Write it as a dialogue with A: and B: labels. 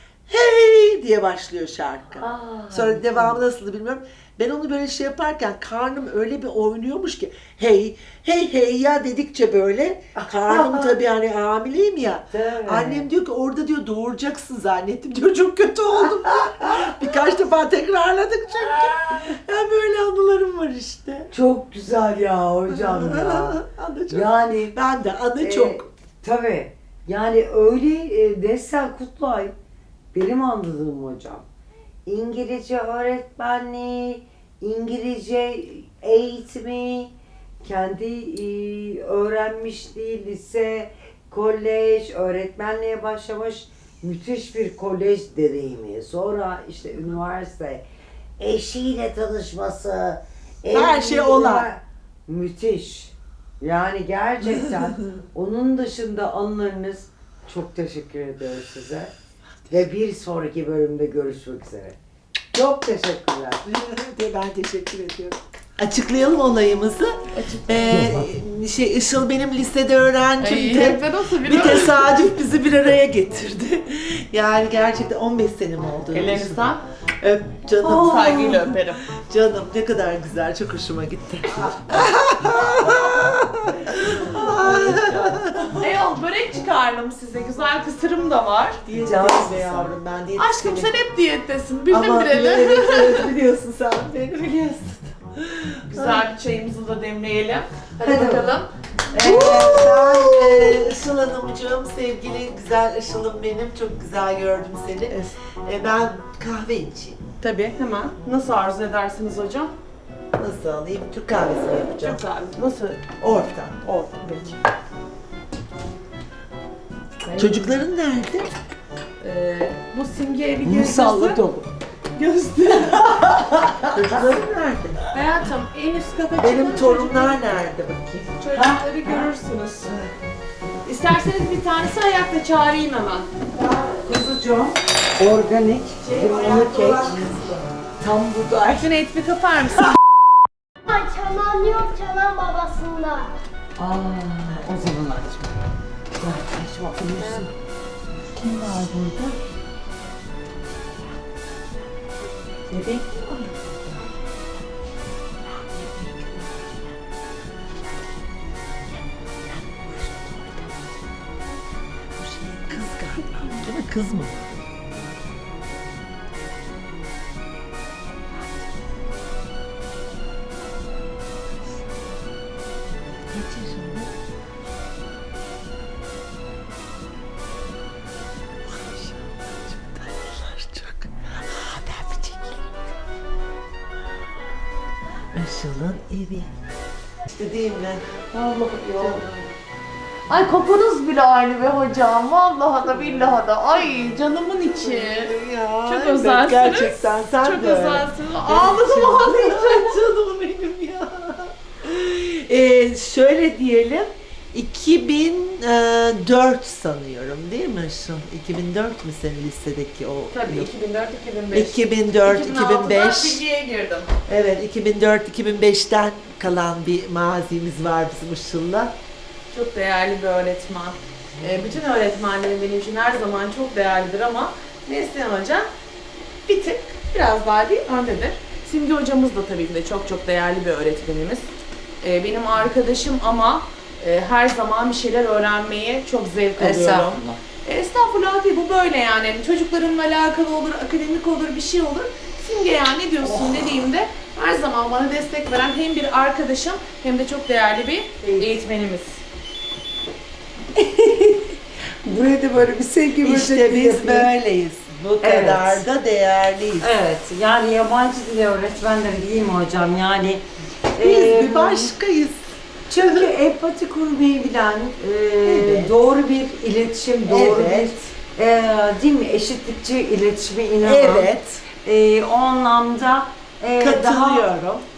A: hey diye başlıyor şarkı.
B: Aa,
A: Sonra devamı nasıldı bilmiyorum. Ben onu böyle şey yaparken karnım öyle bir oynuyormuş ki hey hey hey ya dedikçe böyle karnım tabii hani hamileyim ya.
B: Tabii.
A: Annem diyor ki orada diyor doğuracaksın zannettim diyor çok kötü oldum. Birkaç defa tekrarladık çünkü. Yani böyle anılarım var işte.
B: Çok güzel ya hocam ya.
A: Çok.
B: yani
A: Ben de ana
B: e,
A: çok.
B: Tabii. Yani öyle e, Destel Kutlay benim anladığım hocam. İngilizce öğretmenliği, İngilizce eğitimi, kendi e, öğrenmişliği, lise, kolej, öğretmenliğe başlamış müthiş bir kolej deneyimi. Sonra işte üniversite, eşiyle tanışması,
A: Her şey olan.
B: Müthiş. Yani gerçekten onun dışında anılarınız çok teşekkür ediyoruz size. Ve bir sonraki bölümde görüşmek üzere. Çok teşekkürler.
A: Ben teşekkür ediyorum. Açıklayalım olayımızı. Ee, şey Işıl benim lisede öğrencimdi.
C: Ay, ben
A: bir
C: biliyorum?
A: tesadüf bizi bir araya getirdi. Yani gerçekten 15 senem oldu.
C: Ellerinizden
A: Öp canım.
C: saygıyla öperim.
A: Canım ne kadar güzel. Çok hoşuma gitti.
C: Eyol börek çıkardım size. Güzel kısırım da var.
A: Diyetteyim be yavrum ben diyetisyenim.
C: Aşkım sen hep diyettesin. Bildim
A: Ama
C: bileli.
A: biliyorum, evet, biliyorsun sen beni biliyorsun.
C: Güzel bir çayımızı da demleyelim. Hadi,
B: Hadi
C: bakalım.
A: Evet, ben e, Işıl Hanımcığım, sevgili güzel Işıl'ım benim. Çok güzel gördüm seni. E, ben kahve içeyim.
C: Tabii hemen. Nasıl arzu edersiniz hocam?
A: Nasıl alayım? Türk kahvesi mi yapacağım?
C: Çok abi. Nasıl?
A: Orta.
C: Orta peki.
A: Çocukların nerede?
C: Ee, bu simgeye bir göz
B: Musallat olun.
C: Göster.
A: Çocukların nerede?
C: Hayatım en üst kata
A: Benim
C: çıkın,
A: torunlar nerede bakayım?
C: Çocukları görürsünüz. İsterseniz bir tanesi ayakta çağırayım hemen.
B: Kuzucuğum, organik, limonlu kek, tam buğday.
C: Şunu et bir kapar mısın?
D: Çalan yok, çalan babasında.
B: Aa, o zaman açma. Ya açma, uyusun. Kim var burada? Bebek mi var?
A: Kız mı? Işıl'ın evi. İşte değil mi?
C: Vallahi ya. Ay kokunuz bile aynı be hocam. Vallahi da billahi da. Ay canımın içi.
A: Ya,
C: Çok
A: evet,
C: özelsiniz.
A: Gerçekten sen
C: Çok
A: de
C: özelsiniz. Ağladım ağlayacağım canım benim ya.
A: Ee, şöyle diyelim 2004 sanıyorum değil mi Işıl? 2004 mü senin listedeki o?
C: Tabii
A: yıl?
C: 2004-2005.
A: 2004 2005.
C: bilgiye girdim.
A: Evet 2004 2005'ten kalan bir mazimiz var bizim Işıl'la.
C: Çok değerli bir öğretmen. Ee, bütün öğretmenlerim benim için her zaman çok değerlidir ama Neslihan Hoca bir tık biraz daha bir öndedir. Simge hocamız da tabii ki de çok çok değerli bir öğretmenimiz. Ee, benim arkadaşım ama e, her zaman bir şeyler öğrenmeye çok zevk alıyorum.
B: Estağfurullah.
C: E, Estağfurullah değil bu böyle yani. Çocuklarımla alakalı olur, akademik olur, bir şey olur. Simge ya ne diyorsun dediğimde her zaman bana destek veren hem bir arkadaşım hem de çok değerli bir eğitmenimiz.
B: Buraya da böyle bir sevgi
A: İşte biz
B: yapayım.
A: böyleyiz. Bu
B: Evet.
A: kadar da değerliyiz.
B: Evet, yani yabancı dil öğretmenleri değil mi hocam? Yani
A: Biz
B: e,
A: bir başkayız.
B: Çünkü empati kurmayı bilen, e,
A: Evet.
B: doğru bir iletişim, doğru
A: Evet.
B: bir e, değil mi eşitlikçi iletişime inanan,
A: Evet.
B: e, o anlamda e, daha
A: Katılıyorum.